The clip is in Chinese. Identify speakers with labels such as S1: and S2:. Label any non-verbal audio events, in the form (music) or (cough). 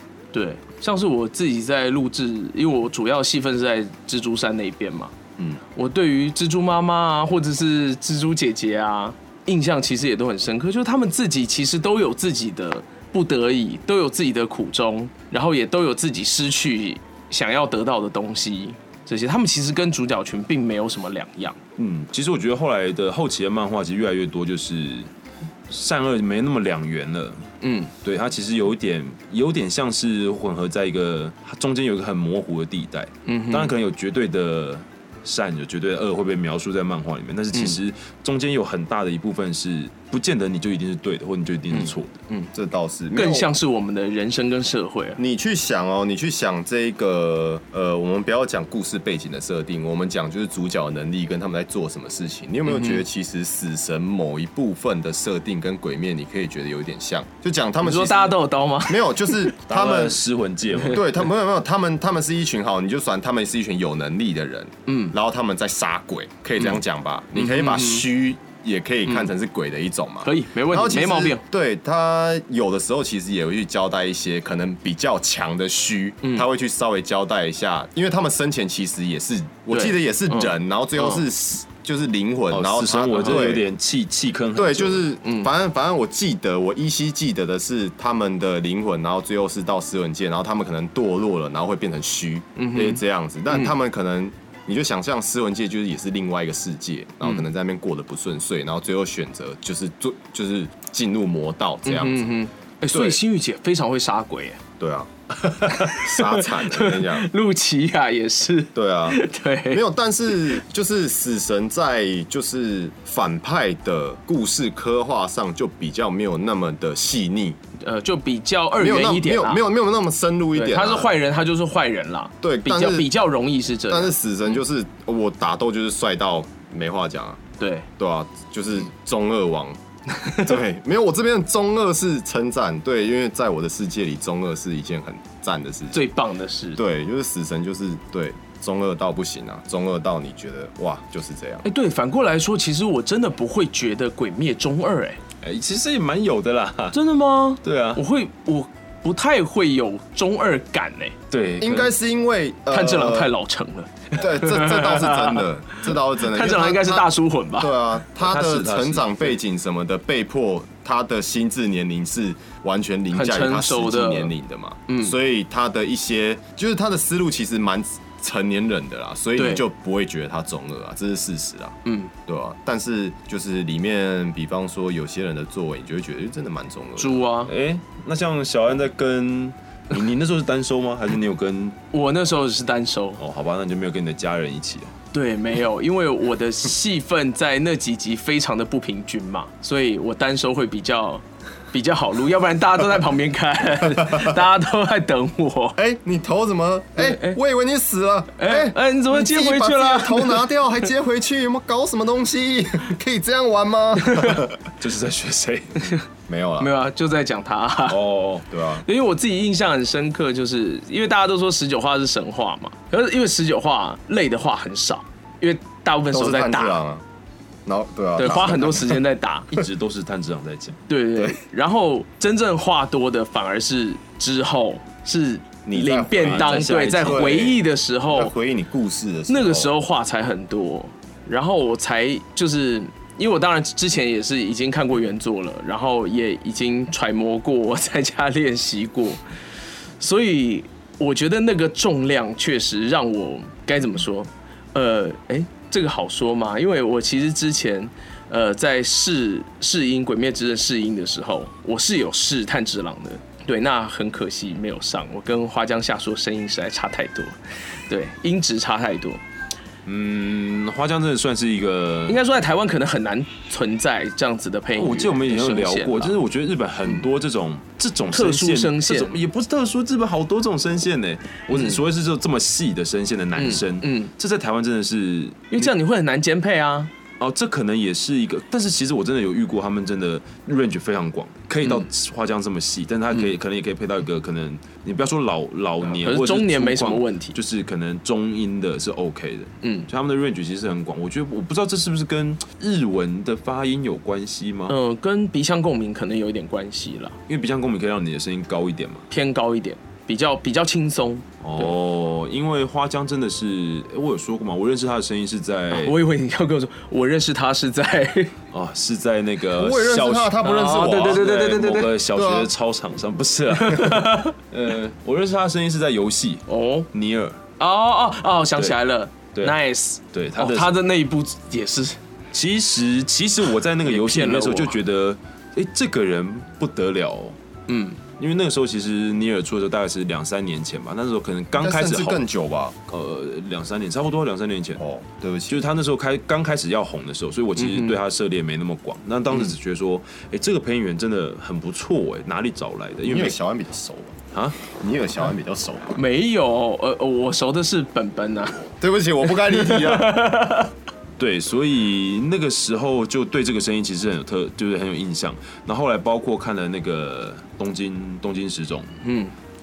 S1: 对，像是我自己在录制，因为我主要戏份是在蜘蛛山那一边嘛，嗯，我对于蜘蛛妈妈啊，或者是蜘蛛姐姐啊，印象其实也都很深刻，就是他们自己其实都有自己的不得已，都有自己的苦衷，然后也都有自己失去想要得到的东西，这些他们其实跟主角群并没有什么两样。
S2: 嗯，其实我觉得后来的后期的漫画其实越来越多，就是善恶没那么两元了。
S1: 嗯，
S2: 对，它其实有一点，有点像是混合在一个它中间有一个很模糊的地带。嗯，当然可能有绝对的善，有绝对的恶会被描述在漫画里面，但是其
S3: 嗯
S2: 实中间有很大的一部分是不见得你就一定是对的，或你就一定是错的。
S3: 这倒是没有
S1: 更像是我们的人生跟社 (laughs) 会啊。
S3: 你去想哦，你去想这个呃，我们不要讲故事背景的设定，我们讲就是主角的能力跟他们在做什么事情。你有没有
S1: 嗯
S3: 觉得其实死神某一部分的设定跟鬼面，你可以觉得有一点像？就讲他
S1: 你
S3: 们
S1: 说
S3: 其实
S1: 大家都有刀吗？
S3: 没有，就是他们
S2: 失魂界嘛，
S3: 对他们没有没有，他们他们是一群好，你就算他们是一群有能力的人，嗯，然后他们在杀鬼，可以
S1: 嗯
S3: 这样讲吧？你可以把虚也可以看成是鬼的一种嘛？
S1: 可以， (laughs) 没
S3: 然后
S1: 问
S3: 其
S1: 题，
S3: 实
S1: 没毛病。
S3: 对他有的时候其实也会去交代一些可能比较强的虚，他会去稍微交代一下，因为他们生前其实也是，我
S1: 对
S3: 记得也是人，然后最后是死就是灵魂， (laughs) 然后
S2: 哦死
S3: 他
S2: 神我这
S3: 对
S2: 有点弃弃坑很久了。
S3: 对，就是，
S1: 嗯
S3: 反正反正我记得，我依稀记得的是他们的灵魂，然后最后是到尸魂界，然后他们可能堕落了，然后会变成虚，
S1: 嗯
S3: 类似这样子。但他们可能，你就想象尸魂界就是也是另外一个世界，然后可能在那边过得不顺遂，然后最后选择就是做就是进入魔道这样子。
S1: 嗯哼，哎，所以
S3: 对
S1: 心雨姐非常会杀鬼耶，
S3: 对啊， (laughs) 杀惨了，我跟你讲。
S1: 露琪亚也是，
S3: 对啊，没
S1: 对，
S3: 有，但是就是死神在就是反派的故事刻画上就比较没有那么的细腻，
S1: 呃，就比较二
S3: 没有那
S1: 元
S3: 么
S1: 一点
S3: 没有
S1: 啦
S3: 没有没有那么深入一
S1: 对
S3: 点啊。
S1: 他是坏人，他就是坏人啦。
S3: 对
S1: 比
S3: 但
S1: 较
S3: 是
S1: 比较容易是这样。
S3: 但是死神就是我打斗就是帅到没话讲啊，
S1: 对，
S3: 对啊，就是中二
S1: (laughs)
S3: 王。对，没有我这边的中二是称赞，对，因为在我的世界里，中二是一件很赞的事情。
S1: 最棒的是，
S3: 对，就是死神就是对中二到不行啊，中二到你觉得哇就是这样。
S1: 哎，对，反过来说，其实我真的不会觉得《鬼灭》中二，哎，
S2: 哎，其实也蛮有的啦。
S1: 真的吗？
S2: 对啊
S1: 我，会，我不太会有中二感，哎，
S2: 对，
S3: 应该是因为呃
S1: 炭治郎太老成了，
S3: 对，这这倒是
S1: (laughs)
S3: 真的，这倒是真的。
S1: 炭治郎应该是
S3: 因为他
S1: 大叔混吧？
S3: (laughs) 对啊，他
S2: 他是
S3: 的
S2: 他是
S3: 成长背景什么的，被迫他的心智年龄是完全凌驾
S1: 很
S3: 于他
S1: 成
S3: 实
S1: 熟
S3: 际
S1: 的嗯
S3: 年龄的嘛，所以他的一些就是他的思路其实蛮成年人的啦，所以
S1: 对
S3: 你就不会觉得他中二啊，这是事实啊，
S1: 嗯，
S3: 对啊。但是就是里面，比方说有些人的作为，你就会觉得真的蛮中二的。
S1: 猪啊，
S2: 哎、那像小安在跟你，你那时候是单收吗？还是你有跟？
S1: 我那时候是单收，
S2: 哦，好吧，那你就没有跟你的家人一起了。
S1: 对，没有，因为我的戏份在那几集非常的不平均嘛，所以我单收会比较比较好录，要不然大家都在旁边看， (laughs) 大家都在等我。
S3: 哎、你头怎么？哎、
S1: 哎
S3: 我以为你死了。哎、
S1: 哎哎你怎么接
S3: 自己
S1: 回
S3: 把
S1: 去
S3: 自己
S1: 了
S3: 的头拿掉还接回去，有没有搞什么
S1: (laughs)
S3: 东西？可以这样玩吗？
S2: 这是在学谁？
S3: 没有了，
S1: 没有啊，就在讲他、
S2: 哦，
S3: 对啊，
S1: 因为我自己印象很深刻，就是因为大家都说十九话是神话嘛，可是因为十九话累的话很少，因为大部分时候
S3: 都是
S1: 在
S3: 炭治
S1: 打，
S3: 郎啊，然后对啊，
S1: 对，
S3: 打
S1: 花很多时间在打，
S3: (laughs)
S2: 一直都是炭治郎在讲。
S1: 对对对，然后真正话多的反而是之后是
S3: 你在
S1: 领便当，
S2: 回忆
S1: 对，在
S2: 在
S1: 回忆的时
S3: 在
S1: 候，
S3: 回忆你故事的时候，
S1: 那个时候话才很多，然后我才就是。因为我当然之前也是已经看过原作了，然后也已经揣摩过，我在家练习过，所以我觉得那个重量确实让我该怎么说？呃，哎，这个好说吗？因为我其实之前呃在试试音《鬼灭之刃》试音的时候，我是有试炭治郎的。对，那很可惜没有上，我跟花江夏说声音实在差太多，对，音质差太多。
S2: 嗯，花江真的算是一个
S1: 应。该说在台湾可能很难存在这样子的配音。
S2: 哦我记得我们以前有聊过，就是
S1: 是
S2: 我觉得日本很多这种、这种
S1: 特殊
S2: 声
S1: 声
S2: 这
S1: 线
S2: 种也不是特殊，日本好多这种声线呢。我只所谓是就这么细的声线的男生，
S1: 嗯嗯嗯
S2: 这在台湾真的是
S1: 因为这样你会很难兼配啊。
S2: 哦，这可能也是一个，但是其实我真的有遇过，他们真的 range 非常广，可以到
S1: 嗯
S2: 花江这么细，但是他可以、可能也可以配到一个可能，你不要说老老年，
S1: 啊可是
S2: 或者
S1: 中年
S2: 粗犷
S1: 没什么问题
S2: 就是可能中音的是 OK 的，
S1: 嗯
S2: 嗯，就他们的 range 其实很广，我觉得我不知道这是不是跟日文的发音有关系吗？
S1: 嗯、跟鼻腔共鸣可能有一点关系了，
S2: 因为鼻腔共鸣可以让你的声音高一点嘛，
S1: 偏高一点。比较比较轻松。
S2: 哦，因为花江真的是，诶我有说过嘛，我认识他的声音是在，
S1: 啊我以为你要跟我说，我认识他是在
S2: (laughs) 啊，是在那个
S3: 我也认识
S2: 小
S3: 他，他不认识我、啊啊
S1: 哦对对对
S2: 在
S1: 对
S2: 某个小学的操场上，
S3: (laughs)
S2: 不是啊，呃，我认识他的声音是在游戏
S1: 哦
S2: 《尼尔》，
S1: 哦哦哦，想起来了
S2: 对
S1: ，nice，
S2: 对他
S1: 哦
S2: 的
S1: 他的那一部也是
S2: 其实，其实我在那个游戏里面的时候
S1: 你
S2: 就
S1: 骗了我
S2: 觉得，哎、这个人不得了、哦。
S1: 嗯，
S2: 因为那个时候其实尼尔出的时候大概是两三年前吧，那时候可能刚开始
S3: 甚至
S2: 好，
S3: 更久吧。
S2: 呃，两三年，差不多两三年前。
S3: 哦，对不
S2: 就
S3: 起，
S2: 是他那时候开刚开始要红的时候，所以我
S1: 嗯
S2: 其实对他的涉猎没那么广。那当时只觉得说，哎、这个配音员真的很不错，哎，哪里找来的？因
S3: 你
S2: 为
S3: 有
S2: 每
S3: 小安比较熟吧？
S2: 啊，
S3: 你有小安比较熟吧？
S1: 没有，呃，呃我熟的是本本啊， (laughs)
S3: 对不起，我不该离题啊。
S2: 对，所以那个时候就对这个声音其实很有特，就是很有印象。然后后来包括看了那个东京东京十种，嗯
S1: 嗯，